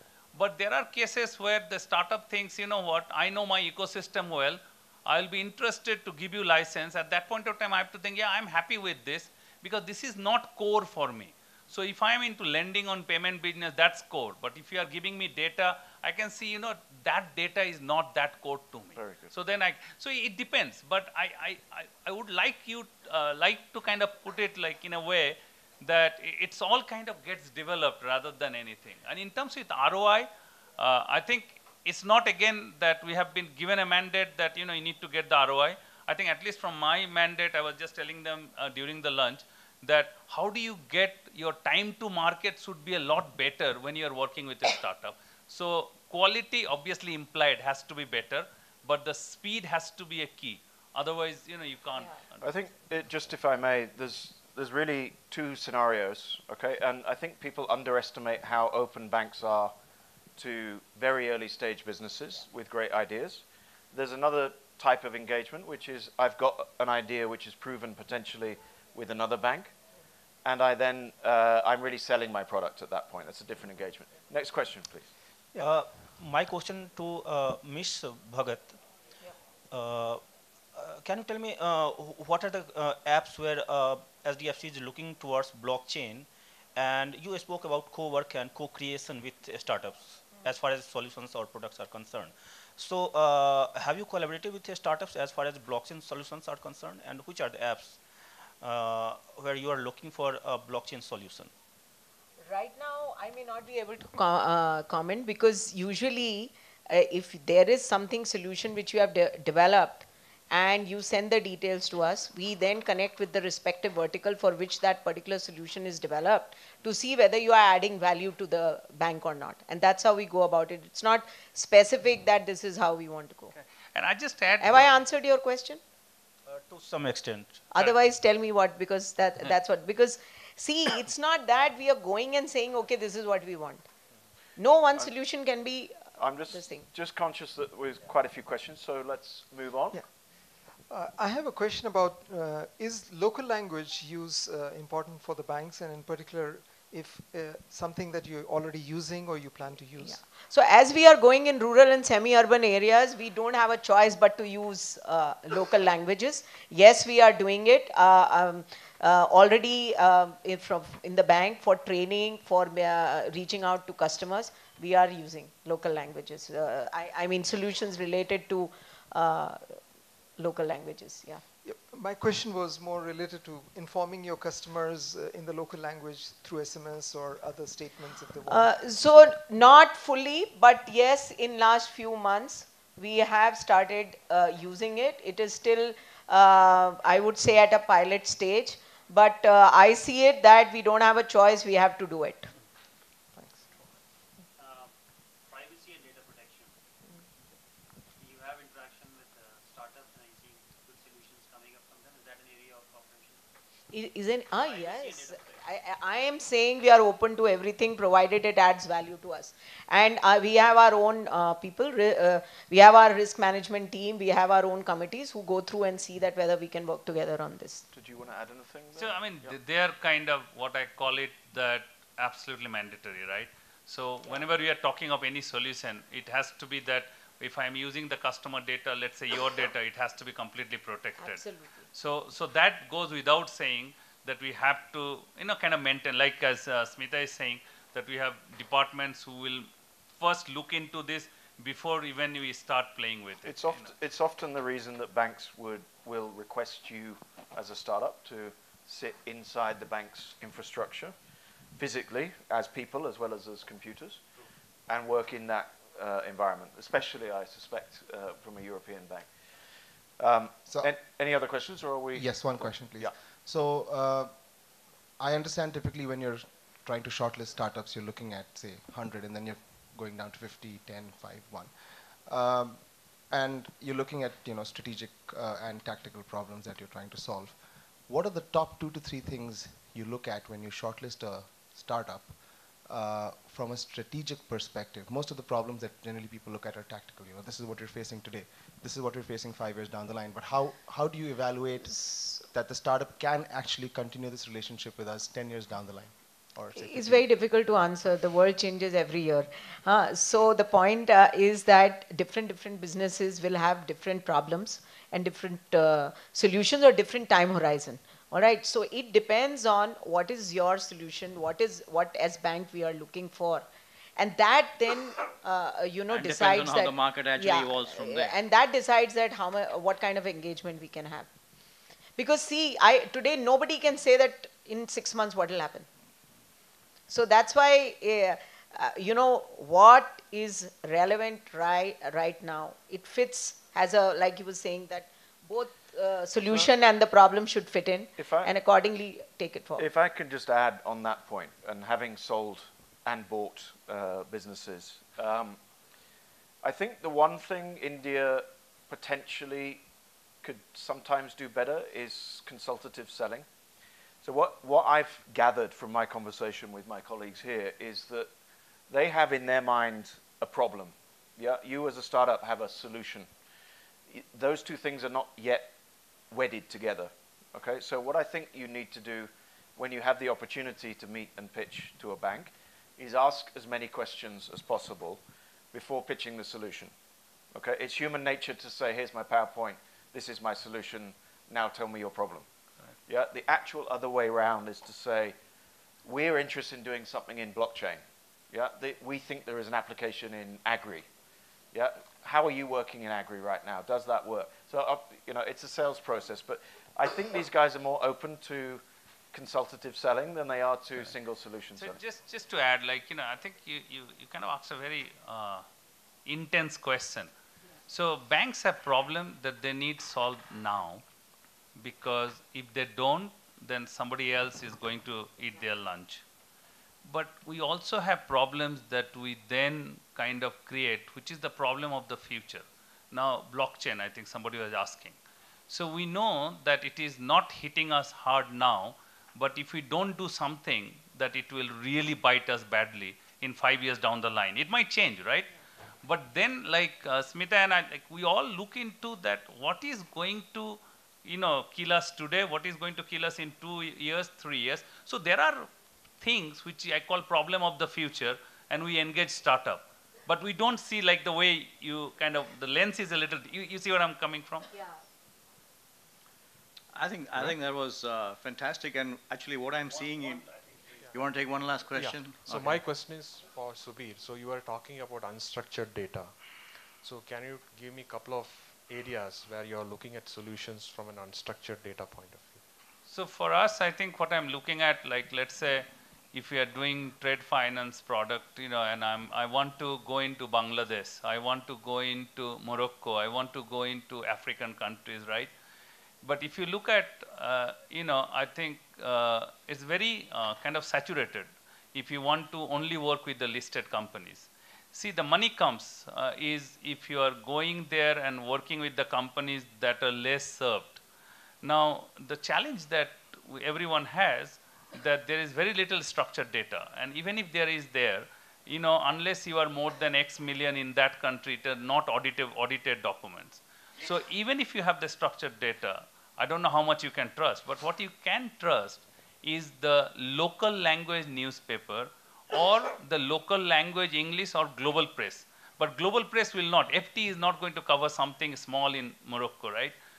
But there are cases where the startup thinks, you know what, I know my ecosystem well, I'll be interested to give you license. At that point of time, I have to think, yeah, I'm happy with this because this is not core for me. So if I'm into lending on payment business, that's core. But if you are giving me data, I can see, you know, that data is not that core to me. Very good. So then I, so it depends. But I, I, I, I would like you, uh, like to kind of put it like in a way that it's all kind of gets developed rather than anything. And in terms with ROI, uh, I think it's not again that we have been given a mandate that you know you need to get the ROI. I think at least from my mandate, I was just telling them uh, during the lunch that how do you get your time to market should be a lot better when you are working with a startup. So quality obviously implied has to be better, but the speed has to be a key. Otherwise, you know, you can't. I think it, just if I may, there's there's really two scenarios, okay? And I think people underestimate how open banks are to very early stage businesses with great ideas. There's another type of engagement, which is I've got an idea which is proven potentially with another bank, and I then uh, I'm really selling my product at that point. That's a different engagement. Next question, please. Uh, my question to uh, Ms. Bhagat. Uh, uh, can you tell me uh, what are the uh, apps where uh, HDFC is looking towards blockchain? And you spoke about co-work and co-creation with startups as far as solutions or products are concerned. So uh, have you collaborated with startups as far as blockchain solutions are concerned? And which are the apps uh, where you are looking for a blockchain solution? Right now, I may not be able to co- uh, comment because usually, uh, if there is something solution which you have de- developed and you send the details to us, we then connect with the respective vertical for which that particular solution is developed to see whether you are adding value to the bank or not. And that's how we go about it. It's not specific that this is how we want to go. And I just add. Have I answered your question? Uh, to some extent. Otherwise, tell me what because that that's what because see, it's not that we are going and saying okay, this is what we want. No one solution can be. I'm just This thing. just conscious that there's quite a few questions, so let's move on. Yeah. Uh, I have a question about uh, is local language use uh, important for the banks and in particular if uh, something that you're already using or you plan to use? Yeah. So as we are going in rural and semi-urban areas, we don't have a choice but to use uh, local languages. Yes, we are doing it uh, um, uh, already um, in, from in the bank for training, for uh, reaching out to customers. We are using local languages. Uh, I, I mean solutions related to uh, local languages. Yeah. Yep. My question was more related to informing your customers uh, in the local language through SMS or other statements if they want. Uh, so not fully, but yes, in last few months we have started uh, using it. It is still, uh, I would say, at a pilot stage, but uh, I see it that we don't have a choice. We have to do it. Thanks. uh, privacy and data protection. You have interaction with startups and you see good solutions coming up from them. Is that an area of cooperation? I- Isn't ah yes. Data I, I I am saying we are open to everything provided it adds value to us, and uh, we have our own uh, people. Uh, we have our risk management team. We have our own committees who go through and see that whether we can work together on this. Did you want to add anything? So? I mean, Yeah. they are kind of what I call it that absolutely mandatory, right? So whenever we are talking of any solution, it has to be that if I'm using the customer data, let's say your data, it has to be completely protected. Absolutely. So, so that goes without saying that we have to, you know, kind of maintain, like as uh, Smita is saying, that we have departments who will first look into this before even we start playing with it. It's you often it's often the reason that banks would will request you as a startup to sit inside the bank's infrastructure physically as people as well as as computers and work in that uh, environment, especially, I suspect, uh, from a European bank. Um, So- an- any other questions, or are we? Yes, one question, please. Yeah. So uh, I understand typically when you're trying to shortlist startups, you're looking at, say, 100, and then you're going down to 50, 10, 5, 1. Um, and you're looking at, you know, strategic uh, and tactical problems that you're trying to solve. What are the top two to three things you look at when you shortlist a startup uh, from a strategic perspective? Most of the problems that generally people look at are tactical. You know, this is what you're facing today. This is what we're facing five years down the line. But how, how do you evaluate that the startup can actually continue this relationship with us 10 years down the line? It's very difficult to answer. The world changes every year. Uh, so the point uh, is that different different businesses will have different problems and different uh, solutions or different time horizon. All right. So it depends on what is your solution, what is what as bank we are looking for, and that then uh, you know And depends decides on how that the market actually evolves from there. and that decides that how mu- what kind of engagement we can have. Because see, I today nobody can say that in six months what will happen. So that's why, uh, uh, you know, what is relevant right, right now, it fits as a, like you were saying, that both uh, solution and the problem should fit in If I- and accordingly take it forward. If I can just add on that point, and having sold and bought uh, businesses, um, I think the one thing India potentially could sometimes do better is consultative selling. So what, what I've gathered from my conversation with my colleagues here is that they have in their mind a problem. Yeah, you as a startup have a solution. Those two things are not yet wedded together. Okay, so what I think you need to do when you have the opportunity to meet and pitch to a bank is ask as many questions as possible before pitching the solution. Okay, it's human nature to say, here's my PowerPoint, this is my solution, now tell me your problem. Yeah, the actual other way around is to say, we're interested in doing something in blockchain. Yeah, the, we think there is an application in agri. Yeah, how are you working in agri right now? Does that work? So, uh, you know, it's a sales process, but I think these guys are more open to consultative selling than they are to single solution So selling. just, just to add, like, you know, I think you, you, you kind of asked a very uh, intense question. So banks have problem that they need solved now because if they don't, then somebody else is going to eat their lunch. But we also have problems that we then kind of create, which is the problem of the future. Now, blockchain, I think somebody was asking. So we know that it is not hitting us hard now, but if we don't do something, that it will really bite us badly in five years down the line. It might change, right? But then, like uh, Smita and I, like, we all look into that. What is going to, you know, kill us today? What is going to kill us in two years, three years? So there are things which I call problem of the future, and we engage startup. But we don't see like the way you kind of the lens is a little. You, you see where I'm coming from? I think, I think that was uh, fantastic, and actually what I'm seeing in, you want to take one last question? So Okay. my question is for Subir. So you are talking about unstructured data. So can you give me a couple of areas where you are looking at solutions from an unstructured data point of view? So for us, I think what I'm looking at, like let's say, if we are doing trade finance product, you know, and I'm I want to go into Bangladesh, I want to go into Morocco, I want to go into African countries, right? But if you look at, uh, you know, I think uh, it's very uh, kind of saturated. If you want to only work with the listed companies, see the money comes uh, is if you are going there and working with the companies that are less served. Now, the challenge that everyone has that there is very little structured data, and even if there is there, you know, unless you are more than X million in that country, it are not audited audited documents. So even if you have the structured data, I don't know how much you can trust, but what you can trust is the local language newspaper or the local language English or global press. But global press will not. FT is not going to cover something small in Morocco, right?